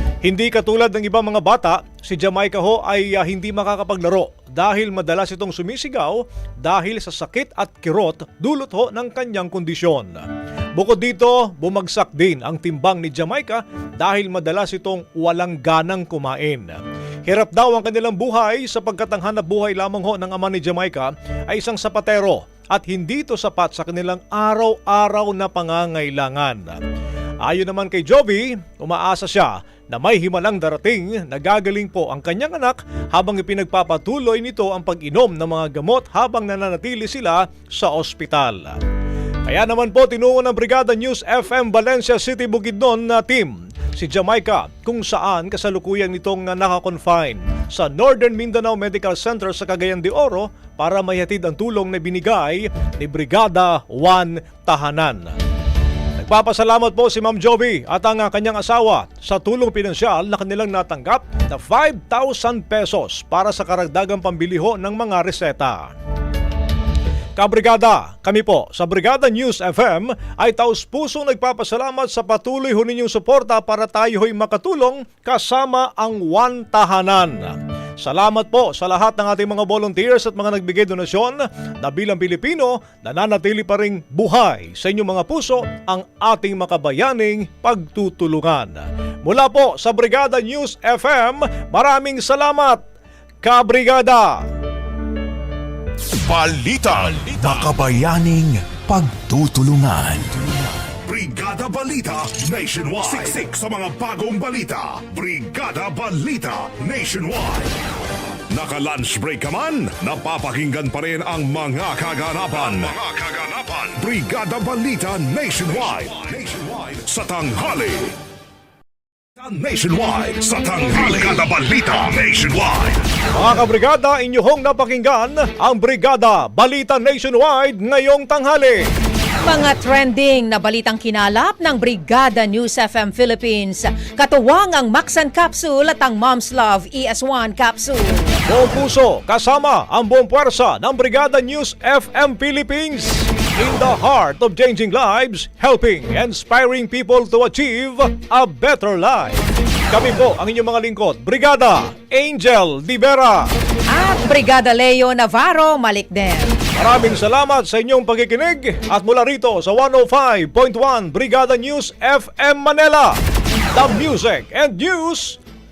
Hindi katulad ng ibang mga bata, si Jamaica ho ay uh, hindi makakapaglaro dahil madalas itong sumisigaw dahil sa sakit at kirot dulot ho ng kanyang kondisyon. Bukod dito, bumagsak din ang timbang ni Jamaica dahil madalas itong walang ganang kumain. Hirap daw ang kanilang buhay sapagkat ang hanap buhay lamang ho ng ama ni Jamaica ay isang sapatero at hindi ito sapat sa kanilang araw-araw na pangangailangan. Ayon naman kay Jovi, umaasa siya na may himalang darating na gagaling po ang kanyang anak habang ipinagpapatuloy nito ang pag-inom ng mga gamot habang nananatili sila sa ospital. Kaya naman po tinungo ng Brigada News FM Valencia City Bukidnon na team si Jamaica kung saan kasalukuyan nitong nakakonfine sa Northern Mindanao Medical Center sa Cagayan de Oro para mayhatid ang tulong na binigay ni Brigada 1 Tahanan. Nagpapasalamat po si Ma'am Jovi at ang kanyang asawa sa tulong pinansyal na kanilang natanggap na 5,000 pesos para sa karagdagang pambiliho ng mga reseta. Kabrigada, kami po sa Brigada News FM ay taus pusong nagpapasalamat sa patuloy ho ninyong suporta para tayo ho'y makatulong kasama ang One Tahanan. Salamat po sa lahat ng ating mga volunteers at mga nagbigay donasyon na bilang Pilipino nananatili pa ring buhay sa inyong mga puso ang ating makabayaning pagtutulungan. Mula po sa Brigada News FM, maraming salamat, Kabrigada! Balita. Makabayaning pagtutulungan. Brigada Balita Nationwide. Siksik sa mga bagong balita. Brigada Balita Nationwide. Naka-lunch break ka man, napapakinggan pa rin ang mga kaganapan. mga kaganapan. Brigada Balita Nationwide. Nationwide. Sa tanghali. Nationwide. Sa tanghali. Brigada Balita Nationwide. Mga kabrigada, inyong napakinggan ang Brigada Balita Nationwide ngayong tanghali. Mga trending na balitang kinalap ng Brigada News FM Philippines. Katuwang ang Maxan Capsule at ang Mom's Love ES1 Capsule. Buong puso kasama ang buong puwersa ng Brigada News FM Philippines. In the heart of changing lives, helping, inspiring people to achieve a better life. Kami po ang inyong mga lingkod, Brigada Angel Divera. At Brigada Leo Navarro Malikden. Maraming salamat sa inyong pagkikinig at mula rito sa 105.1 Brigada News FM Manila. The Music and News